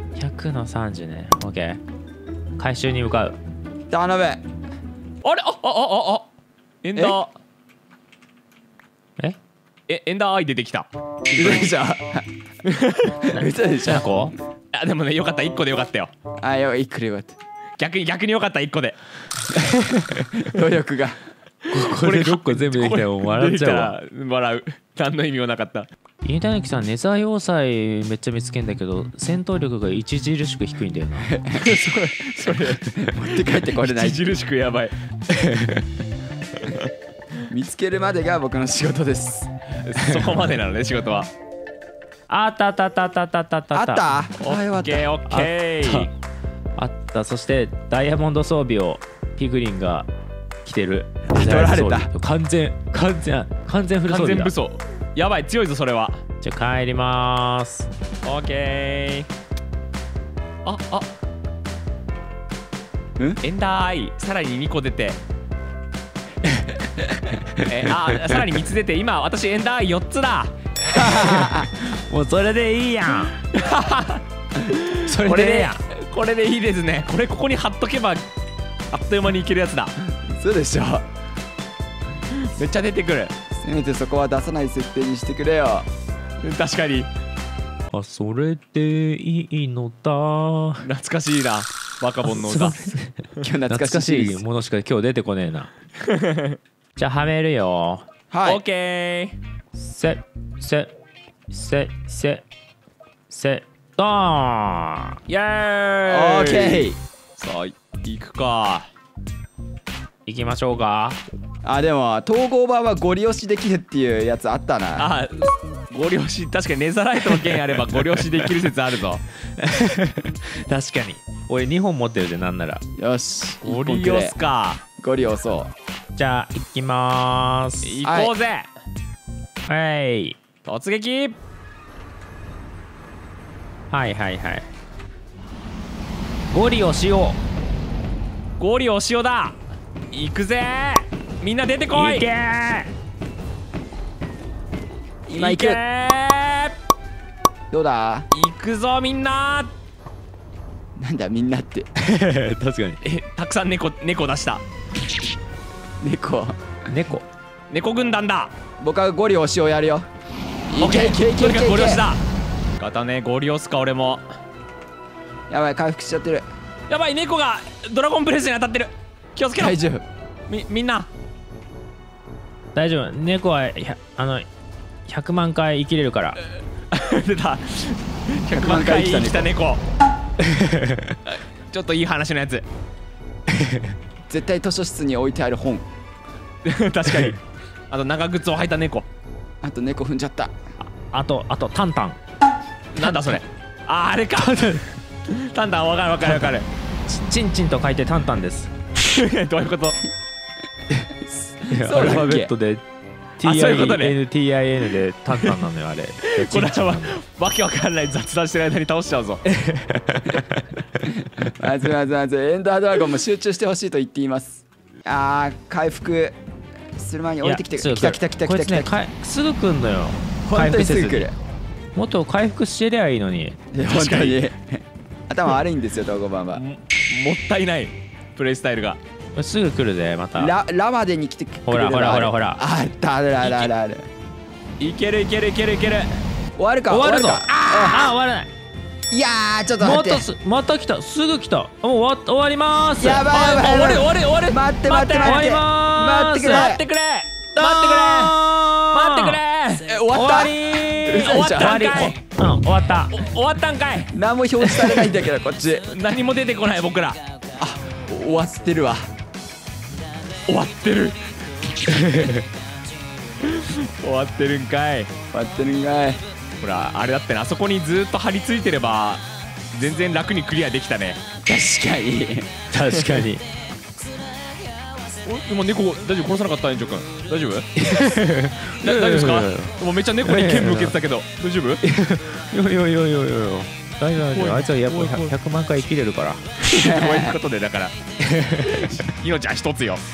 100の30ねオッケー回収に向かう。頼む。あれ？あああああ。エンダー。え？え？エンダーアイ出てきた。嘘でしょ。嘘でしょ。何個あでもねよかった。1個でよかったよ。あよいくらよかっ逆に逆によかった。1個で。た 努力が。これ6個全部できたよ笑っちゃう笑う。何の意味もなかった。飯田之さんネザー要塞めっちゃ見つけんだけど戦闘力が著しく低いんだよな。それ。持って帰ってこれない。著しくやばい見つけるまでが僕の仕事です。そこまでなのね仕事は。あったあったあったあったあった。あった。あったオあった。ッケーオッケー。あった。そしてダイヤモンド装備をピグリンが着てる。あ取られた。完全完全完全フル装備だ。完全武装。やばい強いぞそれは。じゃあ帰りまーす。オッケー。ああ。ん？エンダーアイさらに2個出てえあ さらに3つ出て今私エンダーアイ4つだ。もうそれでいいやん。それこれででいいやん。これでいいですね。これここに貼っとけばあっという間にいけるやつだ。そうでしょ。めっちゃ出てくる。せめてそこは出さない設定にしてくれよ。確かに。あそれでいいのだ。懐かしいな。バカボンの歌今日懐かしい懐かしいものしか今日出てこねえな じゃあはめるよ。はい。オッケーせせせせせドーン。イエーイ。オーケーさあ行くか。行きましょうか。あでも統合版はゴリ押しできるっていうやつあったな。あご了承確かにネザライトの剣あればご了承できる説あるぞ。確かに。俺2本持ってるでなんなら。よしゴリ押すか。ゴリ押そじゃあ行きまーす。行こうぜ、はい。突撃。はいはいはい。ゴリをしよゴリ押しよだ。行くぜ。みんな出てうこい。いけ。今行く。行け。どうだ？行くぞみんな。なんだみんなって。確かに。えたくさん猫猫出した猫。猫。猫軍団だ。僕はゴリ押しをやるよ。いオッケー。けいけいけとにかくいけ。ゴリ押しだ。方ねゴリ押すか俺も。やばい回復しちゃってる。やばい猫がドラゴンブレスに当たってる。気をつけろ。大丈夫。みみんな。大丈夫。猫はあの100万回生きれるから。出た。100万回生きた猫。ちょっといい話のやつ絶対図書室に置いてある本。確かに。あと長靴を履いた猫。あと猫踏んじゃった。あとあとタンタン。なんだそれ。ああれか。タンタンわかるわかるわかる。ちチンチンと書いてタンタンです。どういうこと？アルファベットであそういうことね。TINTIN でタンタンなのよあれ。これはわけわかんない雑談してる間に倒しちゃうぞ。まずまずまずエンダードラゴンも集中してほしいと言っています。あー回復する前に置いてきていや来た来た来た来こいつねた来た。かいすぐ来んのよ。本当にすぐ来る。もっと回復してりゃいいのに。本当に。頭悪いんですよ東郷バンは。ももったいない。プレイスタイルがすぐ来るぜまた。ララまでに来てくれほらほらほらほら。あったあるあるあるあるいけるいけるいけるいける。終わるか？終わるぞ。か？ああ終わらない。いやーちょっと待って。また来た。すぐ来た。もう終わ終わります。やばいやばいあ終わる終わる終わる。待って待って待って。待って。くれ待ってくれ。待ってくれ。待ってくれ。え終わった？終わったんかい。うん終わった。お終わったんかい。何も表示されないんだけどこっち。何も出てこない僕ら。終わってるわ終わってる。終わってるんかい。終わってるんかい。ほらあれだってねあそこにずっと張り付いてれば全然楽にクリアできたね。確かに。確かに。お今猫大丈夫？殺さなかった園長君大丈夫？だ 大丈夫ですか？もうめっちゃ猫に剣向けてたけど。大丈夫？よよよよよよ大丈夫あいつはやっぱおいおい。100, 100万回生きれるから。こういうことでだから。命は一つよ